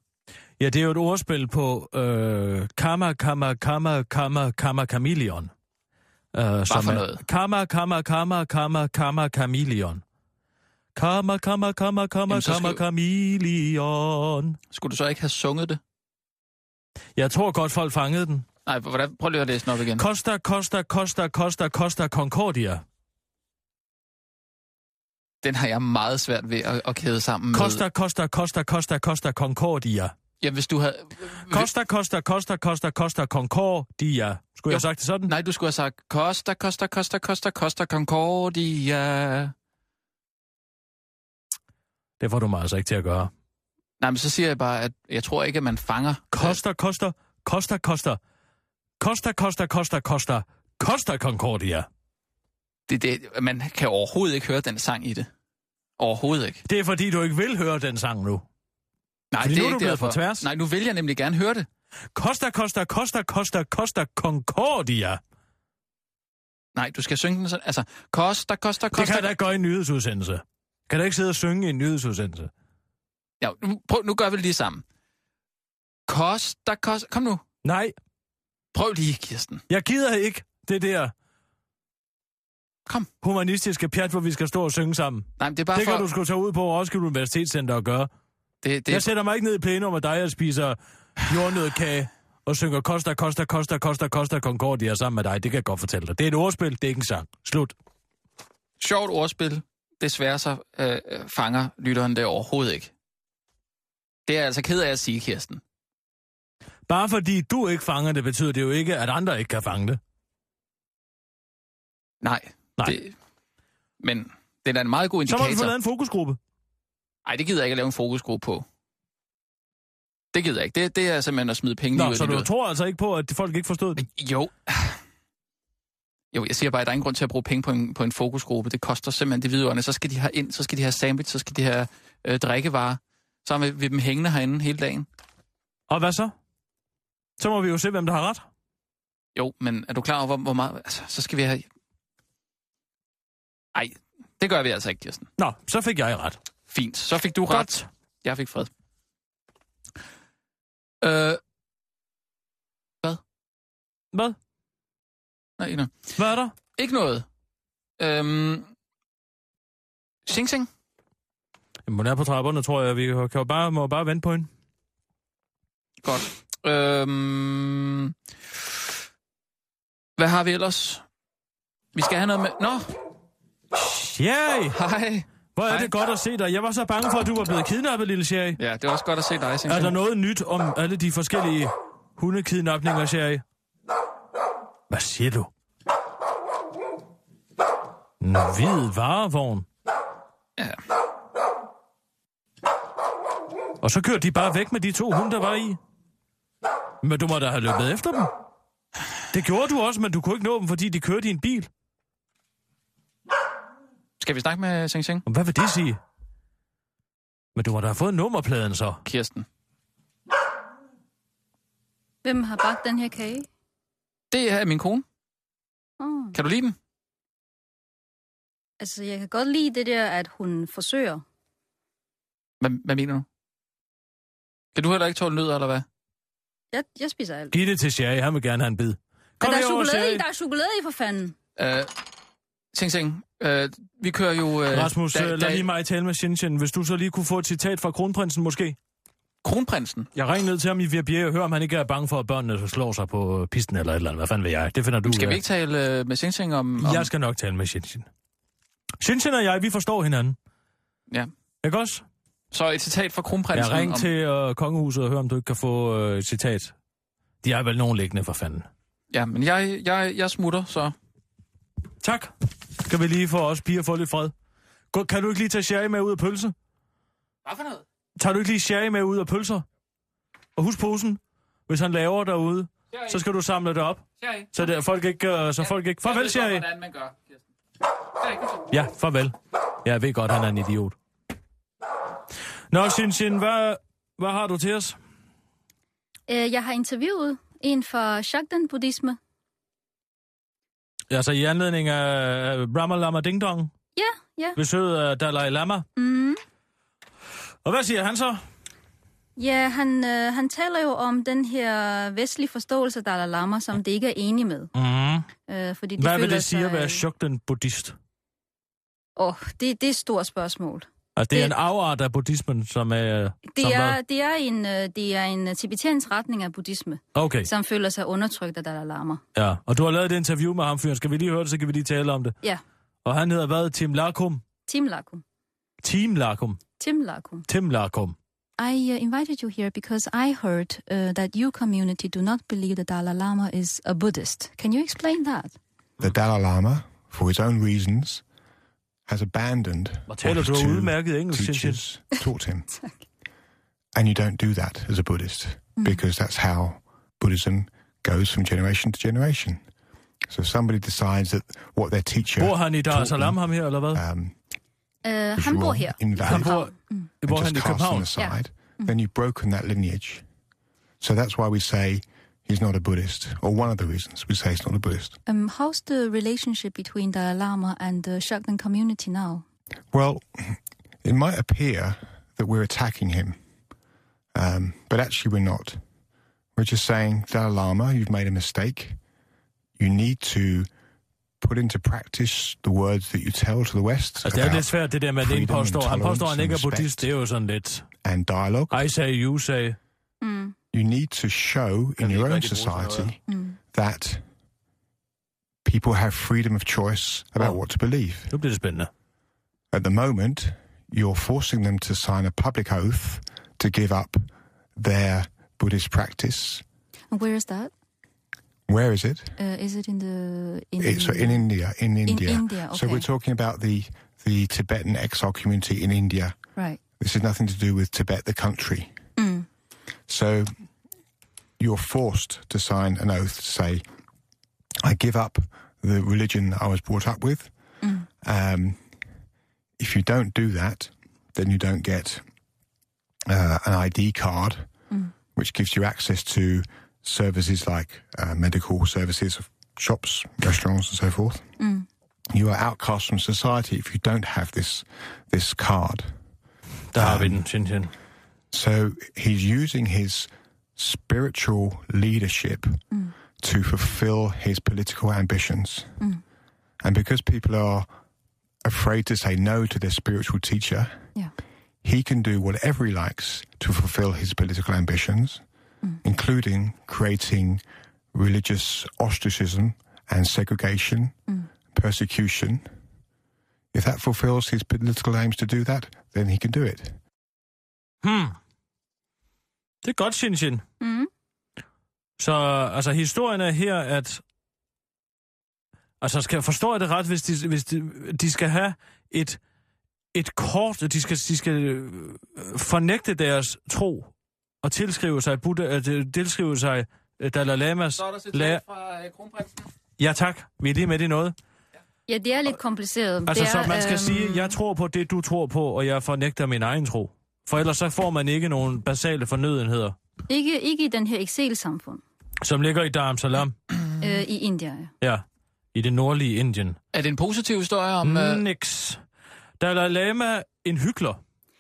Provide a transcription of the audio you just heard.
Ja, det er jo et ordspil på øh, karma, karma, karma, karma, karma, chameleon. Uh, for noget? Karma, karma, karma, karma, karma, chameleon. Karma, karma, karma, karma, Jamen, så karma, skal- chameleon. Skulle du så ikke have sunget det? Jeg tror godt, folk fangede den. Nej, hvordan? prøv lige at læse den op igen. Costa, Costa, Costa, Costa, Costa Concordia. Den har jeg meget svært ved at, at kæde sammen Costa, med. Costa, Costa, Costa, Costa Concordia. Ja, hvis du havde... Costa, Costa, Costa, Costa, Costa Concordia. Skulle jeg Jo. have sagt det sådan? Nej, du skulle have sagt Costa, Costa, Costa, Costa, Costa, Concordia. Det får du mig altså ikke til at gøre. Nej, men så siger jeg bare, at jeg tror ikke, at man fanger... Koster, koster, koster, koster. Koster, koster, koster, koster. Koster Concordia. Det, det, man kan overhovedet ikke høre den sang i det. Overhovedet ikke. Det er fordi, du ikke vil høre den sang nu. Nej, Fordi det nu er ikke du blevet derfor. på tværs. Nej, nu vil jeg nemlig gerne høre det. Koster, koster, koster, koster, koster Concordia. Nej, du skal synge den sådan. Altså, Costa, Costa, Det kan Costa... jeg da ikke gøre i en nyhedsudsendelse. Kan du ikke sidde og synge i en nyhedsudsendelse? Ja, nu, prøv, nu gør vi det lige sammen. Costa, Costa... Kom nu. Nej, Prøv lige, Kirsten. jeg gider ikke det der Kom. humanistiske pjat, hvor vi skal stå og synge sammen. Nej, men det er bare Det for... kan du sgu tage ud på Roskilde Universitetscenter og gøre. det, det, Jeg sætter mig ikke ned i plenum med dig og spiser jordnødkage og synger Costa, Costa, Costa, Costa, Costa Concordia sammen med dig. Det kan jeg godt fortælle dig. Det er et ordspil, det er ikke en sang. Slut. sjovt ordspil. Desværre så øh, øh, fanger lytteren det overhovedet ikke. Det er jeg altså ked af at sige, Kirsten. Bare fordi du ikke fanger det, betyder det jo ikke, at andre ikke kan fange det. Nej. Nej. Det, men det er da en meget god Så må vi få lavet indikator. en fokusgruppe. Nej, det gider jeg ikke at lave en fokusgruppe på. Det gider jeg ikke. Det, det er simpelthen at smide penge Nå, lige ud i så du luften. tror altså ikke på, at folk ikke forstod det? Jo. Jo, jeg siger bare, at der er ingen grund til at bruge penge på en, på en fokusgruppe. Det koster simpelthen de videre. Så skal de have ind, så skal de have sandwich, så skal de have øh, drikkevarer. Så har vi, vi dem hængende herinde hele dagen. Og hvad så? Så må vi jo se, hvem der har ret. Jo, men er du klar over, hvor, hvor meget... Altså, så skal vi have... Ej, det gør vi altså ikke, Kirsten. Nå, så fik jeg ret. Fint, så fik du Godt. ret. Jeg fik fred. Øh, Hvad? nej, nej. Hvad er der? Ikke noget. Øhm, sing, sing. Jamen, hun er på trapperne, tror jeg. Vi kan jo bare, må bare vente på hende. Godt. Øhm, hvad har vi ellers? Vi skal have noget med... Nå, Yay! hej. Hvor er Hej. det godt at se dig. Jeg var så bange for, at du var blevet kidnappet, lille Sherry. Ja, det er også godt at se dig, sing, Er der sing. noget nyt om alle de forskellige hundekidnapninger, Sherry? Hvad siger du? En hvid varevogn. Ja. Og så kørte de bare væk med de to hunde, der var i. Men du må da have løbet efter dem. Det gjorde du også, men du kunne ikke nå dem, fordi de kørte i en bil. Skal vi snakke med Sing Sing? Hvad vil det sige? Men du må da have fået nummerpladen så. Kirsten. Hvem har bagt den her kage? Det er min kone. Oh. Kan du lide den? Altså, jeg kan godt lide det der, at hun forsøger. Hvad, hvad mener du? Kan du heller ikke tåle nødder, eller hvad? Jeg, jeg spiser alt. Giv det til Sherry, han vil gerne have en bid. Men der er, herover, chokolade i, Sherry. der er chokolade i, for fanden. Øh, ting, ting. Øh, vi kører jo... Øh, Rasmus, da- da, da- lad lige mig tale med Shenzhen. Hvis du så lige kunne få et citat fra kronprinsen måske? Kronprinsen? Jeg ringer ned til ham i Vierbjerg og hører, om han ikke er bange for, at børnene slår sig på øh, pisten eller et eller andet. Hvad fanden ved jeg? Det finder du Skal ud vi af. ikke tale øh, med Sing Sing om... om... Jeg skal nok tale med Shenzhen. Shenzhen og jeg, vi forstår hinanden. Ja. Ikke også? Så et citat fra kronprinsen Jeg ringer om... til øh, kongehuset og hører, om du ikke kan få øh, et citat. De har vel nogen liggende for fanden. Ja, men jeg, jeg, jeg smutter, så... Tak. Skal vi lige få os piger få lidt fred? Gå- Kan du ikke lige tage sherry med ud af pølse? Hvad for noget? Tager du ikke lige sherry med ud af pølser? Og husk posen, hvis han laver derude, så skal du samle det op. Sherry. Så der, folk ikke... øh, Så folk ikke... Farvel, sherry. hvordan man gør, Kirsten. Ja, farvel. Jeg ved godt, han er en idiot. Nå, Shin Shin, hvad, hvad har du til os? Øh, jeg har interviewet en fra Shakten-buddhisme. Altså i anledning af øh, Rama Lama Ding Dong, Ja, ja. besøget af Dalai Lama. Mm. Og hvad siger han så? Ja, han, øh, han taler jo om den her vestlige forståelse af Dalai Lama, som det ikke er enige med. Mm. Øh, fordi de Hvad vil føler det sige sig- at være shugten buddhist? Åh, oh, det, det er et stort spørgsmål. Altså, det er Det- en afart af buddhismen, som er... som Det er, hvad? det, er en, øh, det er en øh, tibetansk retning af buddhisme, Okay, som føler sig undertrykt af Dalai Lama. ja. Og du har lavet et interview med ham, fyren. Skal vi lige høre det, så kan vi lige tale om det. Ja, Og han hedder hvad? Tim Lakum? Tim Lakum. Team Lakum? Tim Lakum. Tim Lakum. I uh, invited you here because I heard uh, that your community do not believe the Dalai Lama is a Buddhist. Can you explain that? The Dalai Lama, for his own reasons, has abandoned Hvor what taler his du two udmærket engelsk, Shin Shin? teachers taught him. And you don't do that as a Buddhist Mm. because that's how Buddhism goes from generation to generation. So if somebody decides that what their teacher Bor han i Dar taught es Salaam, them, ham her, eller hvad? um, Uh, was han bor wrong, her. invalid, Han bor, and bor han just i cast them København? aside, then you've broken that lineage. So that's why we say he's not a Buddhist, or one of the reasons we say he's not a Buddhist. Um, how's the relationship between Dalai Lama and the Shaktan community now? Well, it might appear that we're attacking him, um, but actually we're not. We're just saying, Dalai Lama, you've made a mistake. You need to put into practice the words that you tell to the West Altså, det er about lidt svært, det der med, at det freedom en påstår. and Han påstår, tolerance han ikke er and buddhist. Det er jo sådan lidt... and dialogue. I say, you say. Mm. You need to show in your own society Hmm. that people have freedom of choice about what to believe. Nu bliver det spændende. At the moment, you're forcing them to sign a public oath to give up their Buddhist practice. And where is that? Where is it? Uh, is it in the in Eh, It- so in India, in In India. India, So we're okay. talking about the the Tibetan exile community in India. right? This has nothing to do with Tibet, the country. Mm. So you're forced to sign an oath to say, I give up the religion I was brought up with. Mm. Um, if you don't do that, then you don't get uh, an ID card, Mm. which gives you access to services like uh, medical services, shops, restaurants, and so forth. Mm. You are outcast from society if you don't have this this card. Der har Um, vi den, Shin Shin. So he's using his spiritual leadership to fulfill his political ambitions. Mm. And because people are afraid to say no to their spiritual teacher, Yeah. he can do whatever he likes to fulfill his political ambitions, including creating religious ostracism and segregation, persecution. If that fulfills his political aims to do that, then he can do it. Hmm. Det er godt, Shin Shin. Mm. Så altså, historien er her, at... Altså, skal, forstår jeg det ret, hvis de, hvis de, de skal have et, et kort, de skal, de skal øh, fornægte deres tro og tilskrive sig, Buddha, øh, de- tilskrive sig øh, Dalai Lamas... la- fra øh, kronprinsen. ja, tak. Vi er lige med i noget. Ja, det er lidt kompliceret. Altså, det er, så man skal øhm, sige, jeg tror på det, du tror på, og jeg fornægter min egen tro. For ellers så får man ikke nogen basale fornødenheder, ikke, ikke i den her eksilsamfund som ligger i Dar es Salaam. øh, i India. ja. Ja, i det nordlige Indien. øh, Er det en positiv historie om... Mm. Niks. Dalai Lama, en hyggelig.